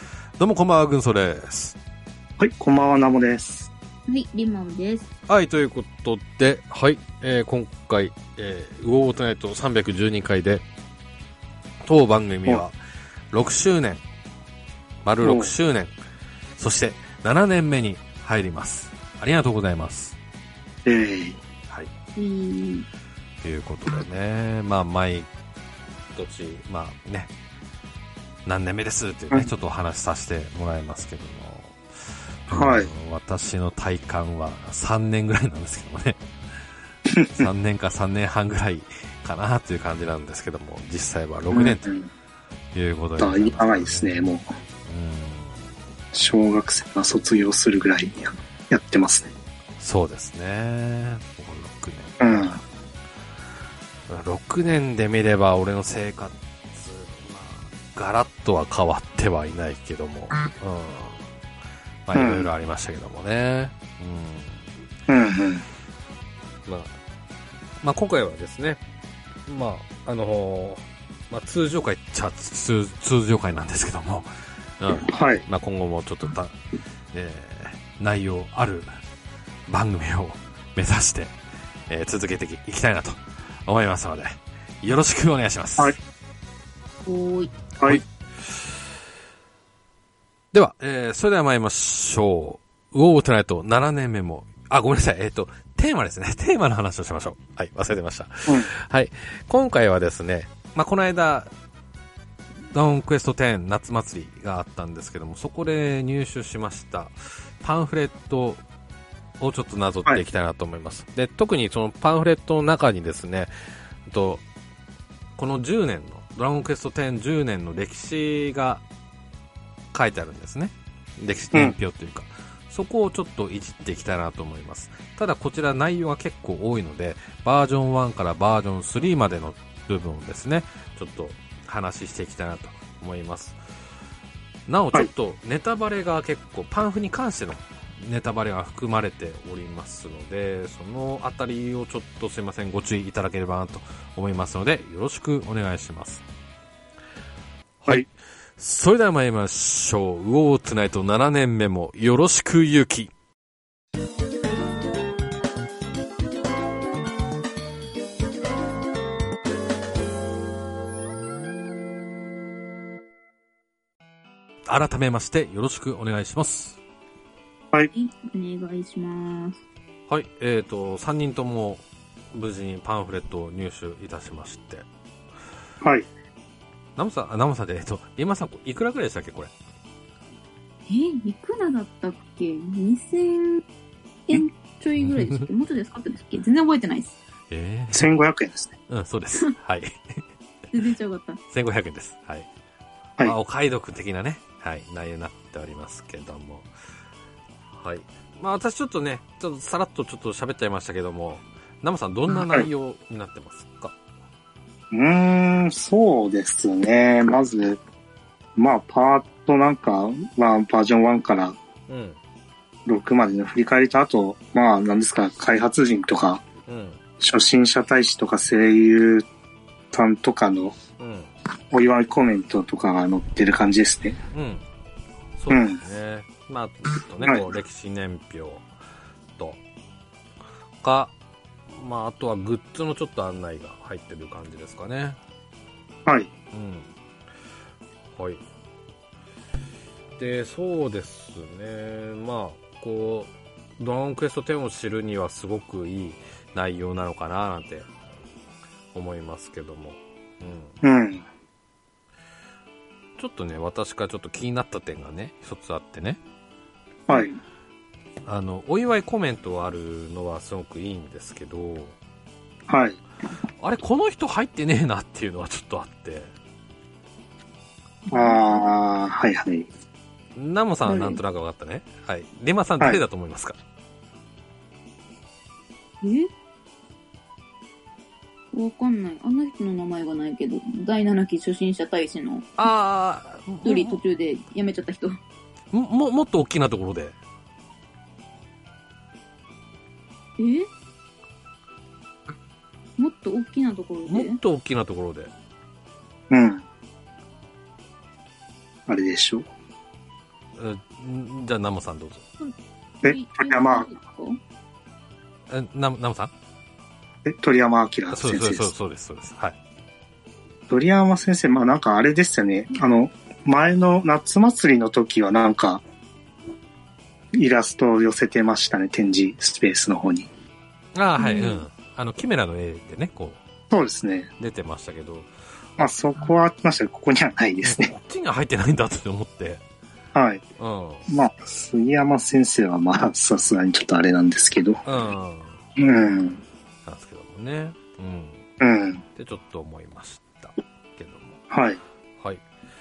どうもこんばんは軍曹ですはい、こんばんは、ナモです。はい、リモンです。はいということではい、えー今回、えー、ウゴウゴトゥナイト312回で当番組は6周年丸6周年そして7年目に入りますありがとうございますえー、はいえー、ということでね、まあ、毎年、まあね、何年目ですっていうね、はいちょっとお話しさせてもらいますけども、はいうん私の体感は3年ぐらいなんですけども ね、3年か3年半ぐらいかなという感じなんですけども、実際は6年うんということで、だいぶ長いですね、もう。小学生が卒業するぐらいにやってますね。うん。そうですね、もう6年。うん。 6年で見れば俺の生活、まあ、ガラッとは変わってはいないけども、うん。まあ、うんいろいろありましたけどもね。うん、うん。うん。まあ、まあ、今回はですね、まあ、あのーまあ、通常回っちゃ通、通常回なんですけども、うん。はい。まあ、今後もちょっとた、えー内容ある番組を目指して、えー続けていきたいなと思いますので、よろしくお願いします。はいおーい。はい。では、えーそれでは参りましょう。ウォートナイト7年目も、あ、ごめんなさい、えっ、と、テーマですね。 テーマの話をしましょう。はい、忘れてました。うんはい。今回はですね、まあ、この間、ダウンクエスト10夏祭りがあったんですけども、そこで入手しましたパンフレットをちょっとなぞっていきたいなと思います。で、特にそのパンフレットの中にですね、えっとこの10年の、ドラゴンクエスト10、10年の歴史が書いてあるんですね。歴史年表というか、そこをちょっといじっていきたいなと思います。ただこちら内容が結構多いので、バージョン1からバージョン3までの部分をですね、ちょっと話していきたいなと思います。なお、ちょっとネタバレが結構、パンフに関してのネタバレが含まれておりますので、そのあたりをちょっとすいません、ご注意いただければなと思いますので、よろしくお願いします。はい。それでは参りましょう。ウォートゥナイト7年目もよろしくゆき。改めましてよろしくお願いします。はい、お願いします。はい、えーと、3人とも無事にパンフレットを入手いたしまして。はい。ナムさん、あナムさんで、えっと、今さん、いくらぐらいでしたっけ、これ。え、いくらだったっけ ?2000 円ちょいぐらいですっけもうちょっと安かったですっけ全然覚えてないです。え1500円ですね。うん、そうです。はい。全然違かっ1500円です。はい。はいまあ、お買い得的なね、はい、内容になっておりますけども。はい。まあ、私ちょっとね、ちょっとさらっとちょっと喋っちゃいましたけども、ナムさん、どんな内容になってますか、うーん、そうですね。まず、まあ、パートなんかは、バージョン1からうん。 6までの振り返りと、あと、まあ、なんですか、開発人とか、うん。初心者大使とか声優さんとかのうん。お祝いコメントとかが載ってる感じですね。うん。そうですね。まあ、ちょっとね、はいこう、歴史年表と、か、まあ、あとはグッズのちょっと案内が入ってる感じですかね。はい。うん。はい。で、そうですね。まあ、こう、ドラゴンクエスト10を知るにはすごくいい内容なのかななんて思いますけども。うん。うん。ちょっとね、私がちょっと気になった点がね、一つあってね。はい。あの、お祝いコメントあるのはすごくいいんですけど、はい。あれ、この人入ってねえなっていうのはちょっとあって。ああ、はいはい。ナモさんはなんとなく分かったね。はい。レマさん誰だと思いますか、た。えわかんない。あの人の名前がないけど、第7期初心者大使のああ、一人途中で辞めちゃった人。も、ももっと大きなところで。えもっと大きなところでもっと大きなところで。うん。あれでしょう。うんじゃあ、ナムさんどうぞ。えい鳥山、えナムナムさんえ、鳥山明あ先そう生で、ですそうですす、。そうです、そうです。はい。鳥山先生、まあなんかあれですよね。あの、前の夏祭りの時はなんか、イラストを寄せてましたね、展示スペースの方に。あーはい、う、うんんあの、キメラの絵でね、こそうですね。う、出てましたけど、まあそこはありましたけど、ここにはないですね。こっちには入ってないんだって思って。はい。うん。うん。まあ、杉山先生はまあ、さすがにちょっとあれなんですけど。なうん。んですけどもね。うん。うん。ってちょっと思いましたけども。はい。はい。